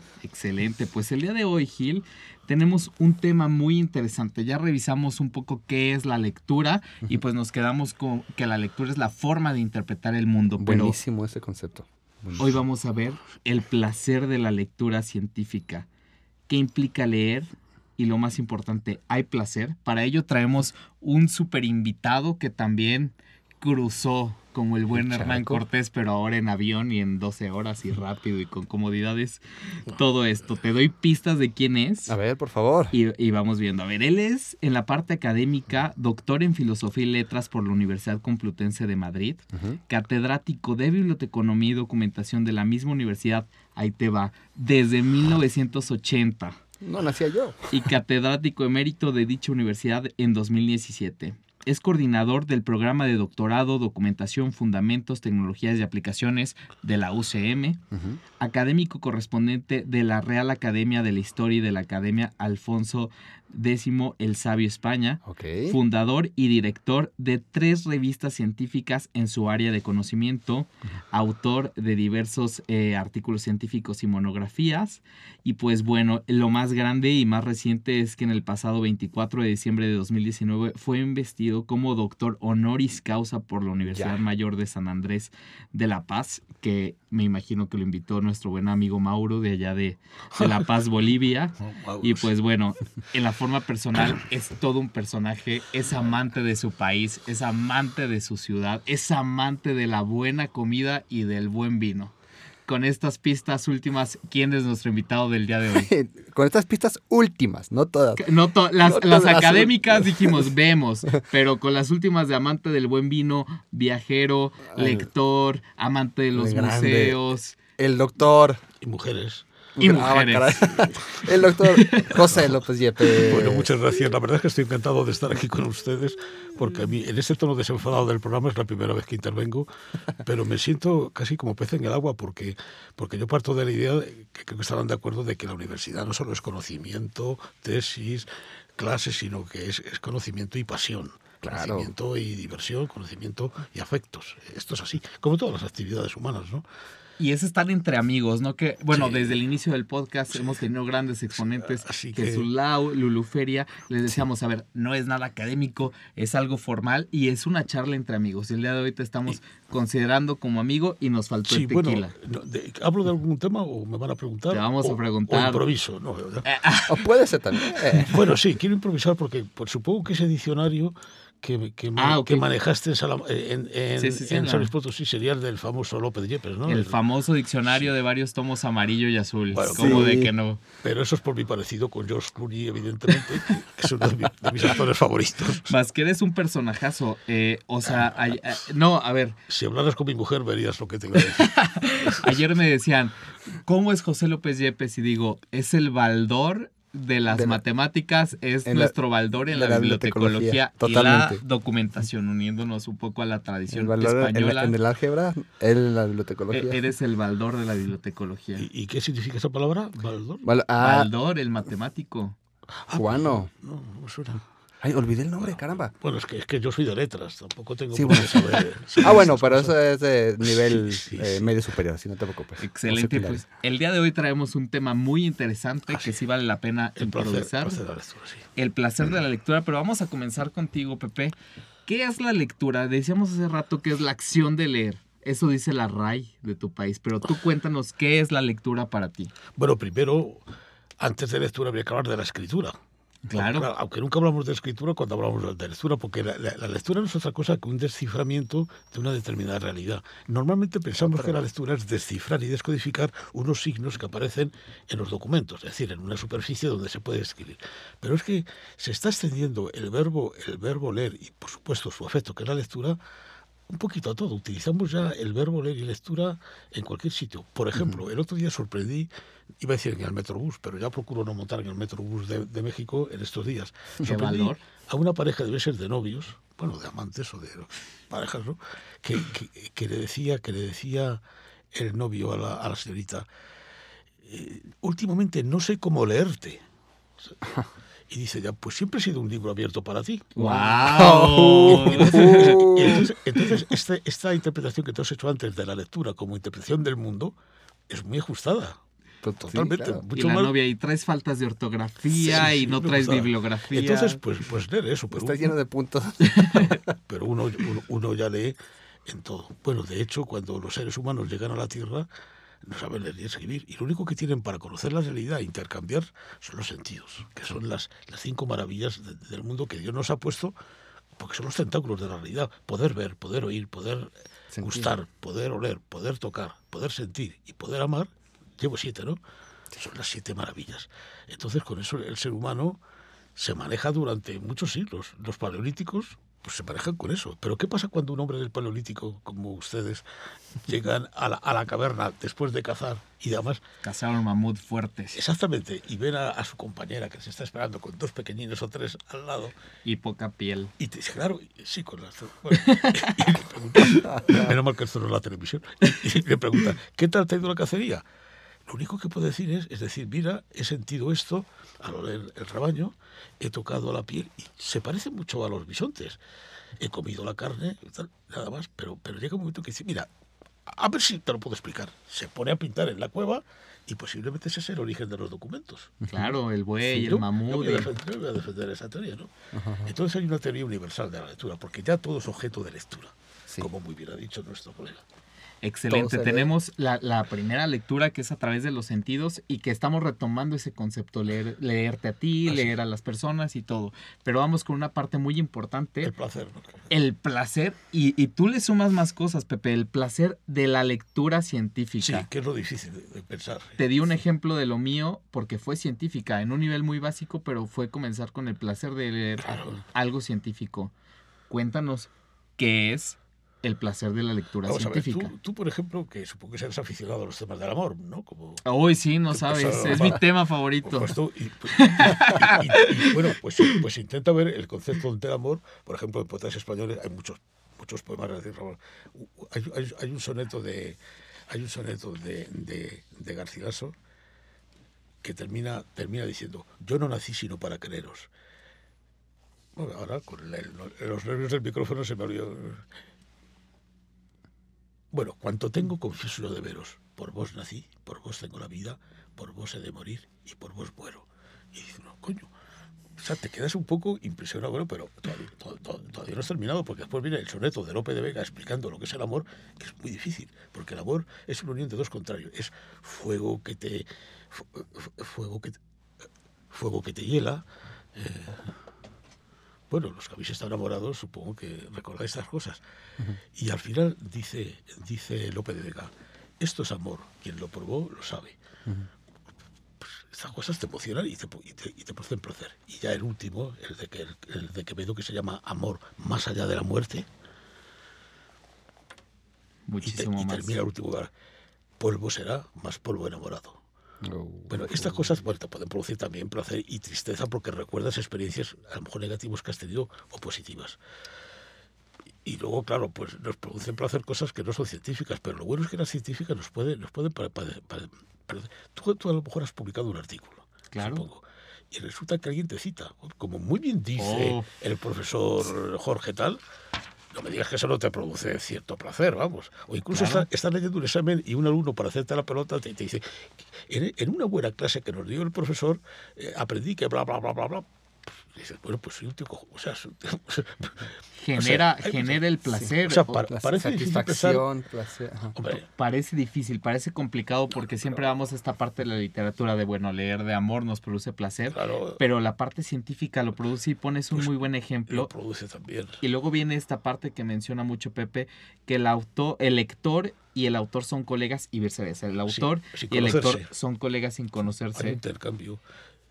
Excelente, pues el día de hoy, Gil, tenemos un tema muy interesante. Ya revisamos un poco qué es la lectura y pues nos quedamos con que la lectura es la forma de interpretar el mundo. Pero Buenísimo ese concepto. hoy vamos a ver el placer de la lectura científica. ¿Qué implica leer? Y lo más importante, ¿hay placer? Para ello traemos un super invitado que también cruzó como el buen Hernán. Cortés, pero ahora en avión y en 12 horas y rápido y con comodidades. Todo esto. Te doy pistas de quién es. A ver, por favor. Y, y vamos viendo. A ver, él es en la parte académica, doctor en Filosofía y Letras por la Universidad Complutense de Madrid, catedrático de Biblioteconomía y Documentación de la misma universidad, ahí te va, desde 1980 No nacía yo. y catedrático emérito de dicha universidad en 2017. Es coordinador del programa de doctorado, documentación, fundamentos, tecnologías y aplicaciones de la UCM, académico correspondiente de la Real Academia de la Historia y de la Academia Alfonso X el Sabio España, fundador y director de tres revistas científicas en su área de conocimiento, autor de diversos eh, artículos científicos y monografías. Y pues bueno, lo más grande y más reciente es que en el pasado 24 de diciembre de 2019 fue investido como doctor honoris causa por la Universidad. Mayor de San Andrés de La Paz, que me imagino que lo invitó nuestro buen amigo Mauro de allá de, de La Paz, Bolivia. Y pues bueno, en la forma personal es todo un personaje, es amante de su país, es amante de su ciudad, es amante de la buena comida y del buen vino. Con estas pistas últimas, ¿quién es nuestro invitado del día de hoy? Con estas pistas últimas, no todas. No to- las, No las todas las académicas dijimos, vemos, pero con las últimas de amante del buen vino, viajero, lector, amante de los museos El doctor. Y mujeres. Y Ah, mujeres. caray. El doctor José López Yepe. Bueno, muchas gracias. La verdad es que estoy encantado de estar aquí con ustedes, porque a mí, en este tono desenfadado del programa, es la primera vez que intervengo, pero me siento casi como pez en el agua, porque, porque yo parto de la idea, de que creo que estarán de acuerdo, de que la universidad no solo es conocimiento, tesis, clases, sino que es, es conocimiento y pasión. Claro. Conocimiento y diversión, conocimiento y afectos. Esto es así, como todas las actividades humanas, ¿no? Y es estar entre amigos, ¿no? Que, bueno, Sí. desde el inicio del podcast hemos tenido grandes exponentes. así que- Jesús Lau, Luluferia. Les decíamos, a ver, no es nada académico, es algo formal y es una charla entre amigos. Y el día de hoy te estamos considerando como amigo y nos faltó Sí, el tequila. de- ¿hablo de algún tema o me van a preguntar? Te vamos a preguntar. O improviso, no, puede ser también. Bueno, sí, quiero improvisar porque pues, supongo que ese diccionario que, Ah, que manejaste en, Salam- en, en, Sí, en sería el del famoso López Yepes, ¿no? El El- famoso diccionario de varios tomos amarillo y azul. Bueno, ¿Cómo sí. de que no? Pero eso es por mi parecido con George Clooney, evidentemente, que es uno de, mi- de mis actores favoritos. Más que eres un personajazo. eh, o sea, ay- eh, no, a ver, Si hablaras con mi mujer verías lo que te iba a decir. ayer me decían, ¿cómo es José López Yepes? Y digo, es el baldor de las De la- matemáticas, es nuestro baldor en la, la bibliotecología, bibliotecología, y la documentación, uniéndonos un poco a la El tradición valor en, española. en el álgebra, él en la bibliotecología. E- Eres el baldor de la bibliotecología. ¿Y, y qué significa esa palabra? ¿Baldor? Vale, ah, Baldor, el matemático. cubano. No, no suena. Ay, olvidé el nombre, caramba. Bueno, es que, es que yo soy de letras, tampoco tengo Sí, bueno. saber. Ah, saber bueno, pero cosas. eso es de nivel Sí, sí, eh, sí. medio superior, si no te preocupes. Excelente, pues el día de hoy traemos un tema muy interesante Ah, que sí. sí vale la pena El placer, improvisar. placer de la lectura, sí. el placer de la lectura, pero vamos a comenzar contigo, Pepe. ¿Qué es la lectura? Decíamos hace rato que es la acción de leer. Eso dice la RAI de tu país, pero tú cuéntanos qué es la lectura para ti. Bueno, primero, antes de lectura habría que hablar de la escritura. Claro. Aunque nunca hablamos de escritura cuando hablamos de lectura, porque la, la- la lectura no es otra cosa que un desciframiento de una determinada realidad. Normalmente pensamos que la lectura es descifrar y descodificar unos signos que aparecen en los documentos, es decir, en una superficie donde se puede escribir. Pero es que se está extendiendo el verbo, el verbo leer y, por supuesto, su efecto, que es la lectura, un poquito a todo. Utilizamos ya el verbo leer y lectura en cualquier sitio. Por ejemplo, el otro día sorprendí, iba a decir en el Metrobús, pero ya procuro no montar en el Metrobús de, de México en estos días. Sorprendí a una pareja, debe ser de novios, bueno, de amantes o de parejas, ¿no? Que, que- que le decía, que le decía el novio a la, a la señorita, eh, últimamente no sé cómo leerte. Y dice ya, pues siempre he sido un libro abierto para ti. ¡Wow! Y entonces, entonces este- esta interpretación que tú has hecho antes de la lectura como interpretación del mundo es muy ajustada. To- sí, Totalmente. claro. y la novia, y traes faltas de ortografía Sí, y sí, no traes bibliografía. Entonces, pues, pues leer eso. Pero Está uno- lleno de puntos. pero uno, uno, uno ya lee en todo. Bueno, de hecho, cuando los seres humanos llegan a la Tierra, no saben leer ni escribir. Y lo único que tienen para conocer la realidad e intercambiar son los sentidos, que son las, las cinco maravillas de- del mundo que Dios nos ha puesto, porque son los tentáculos de la realidad. Poder ver, poder oír, poder Sentir. gustar, poder oler, poder tocar, poder sentir y poder amar. Llevo siete, ¿no? Son las siete maravillas. Entonces, con eso el ser humano se maneja durante muchos siglos. Los paleolíticos pues se manejan con eso. Pero ¿qué pasa cuando un hombre del paleolítico, como ustedes, llegan a la, a la caverna después de cazar y además, Cazaron mamut fuertes exactamente, y ven a, a su compañera que se está esperando con dos pequeñinos o tres al lado y poca piel. y te dice, claro, sí, con las... Bueno, y le pregunta, menos mal que esto no es la televisión, y le pregunta, ¿qué tal te ha ido la cacería? Lo único que puede decir es, es decir, mira, he sentido esto al oler el rebaño, he tocado la piel y se parece mucho a los bisontes. He comido la carne, tal, nada más, pero, pero llega un momento que dice, mira, a ver si te lo puedo explicar. Se pone a pintar en la cueva y posiblemente ese es el origen de los documentos. Claro, el buey, Sí, el yo- Yo mamut. voy, a defender, yo voy a defender esa teoría, ¿no? Entonces hay una teoría universal de la lectura, porque ya todo es objeto de lectura, Sí. como muy bien ha dicho nuestro colega. Excelente. Tenemos la, la primera lectura que es a través de los sentidos y que estamos retomando ese concepto, leer, leerte a ti, Así. leer a las personas y todo. Pero vamos con una parte muy importante, El placer, el placer, y, y tú le sumas más cosas, Pepe, el placer de la lectura Sí, científica. que es lo difícil de, pensar. Te di un ejemplo de lo mío porque fue científica, en un nivel muy básico, pero fue comenzar con el placer de leer Claro. algo científico. Cuéntanos qué es el placer de la lectura Vamos a ver, científica. tú, tú, por ejemplo, que supongo que seas aficionado a los temas del amor, ¿no? Como, Hoy sí, no Pues, sabes, pues, es mi tema favorito. Pues tú, y, pues, y- y- bueno, pues, pues intenta ver el concepto del amor. Por ejemplo, en poetas españoles hay muchos muchos poemas. decir, Hay, hay- hay un soneto de hay un soneto de, de, de Garcilaso que termina termina diciendo yo no nací sino para quereros. Bueno, ahora con el- los nervios del micrófono se me olvidó. Bueno, cuanto tengo confieso yo de veros. por vos nací, por vos tengo la vida, por vos he de morir y por vos muero. Y dices, no, coño. O sea, te quedas un poco impresionado, bueno, pero todavía, to- to- todavía no has terminado, porque después viene el soneto de Lope de Vega explicando lo que es el amor, que es muy difícil, porque el amor es una unión de dos contrarios. Es fuego que te. fu- fu- fuego que fuego que te hiela. eh, bueno, los que habéis estado enamorados, supongo que recordáis estas cosas. Y al final dice, dice Lope de Vega, esto es amor, quien lo probó lo sabe. Pues estas cosas te emocionan y te, y, te, y te producen placer. Y ya el último, el de, que, el de Quevedo, que se llama Amor más allá de la muerte, y, te- Muchísimo y más. termina el último lugar. Polvo será más polvo enamorado. Oh. Bueno, estas cosas bueno, te pueden producir también placer y tristeza porque recuerdas experiencias a lo mejor negativas que has tenido o positivas. Y luego, claro, pues nos producen placer cosas que no son científicas, pero lo bueno es que las científicas nos pueden... Nos pueden tú a lo mejor has publicado un artículo, Claro. supongo, y resulta que alguien te cita, como muy bien dice Oh. el profesor Jorge tal, no me digas que eso no te produce cierto placer, vamos. O incluso Claro. está- estás leyendo un examen y un alumno para hacerte la pelota te, te dice, en, en una buena clase que nos dio el profesor, eh, aprendí que bla, bla, bla, bla, bla. Dices, bueno, pues soy un tío cojo- O sea, Genera, o sea, hay genera el placer. o sea, O- para- La parece difícil satisfacción, placer. hombre, Parece difícil, parece complicado porque siempre vamos a esta parte de la literatura de, bueno, leer de amor nos produce placer, claro, pero la parte científica lo produce y pones un Pues, muy buen lo ejemplo. produce también. Y luego viene esta parte que menciona mucho Pepe, que el autor, el lector y el autor son colegas y viceversa. El autor y el lector son colegas sin Hay conocerse. intercambio.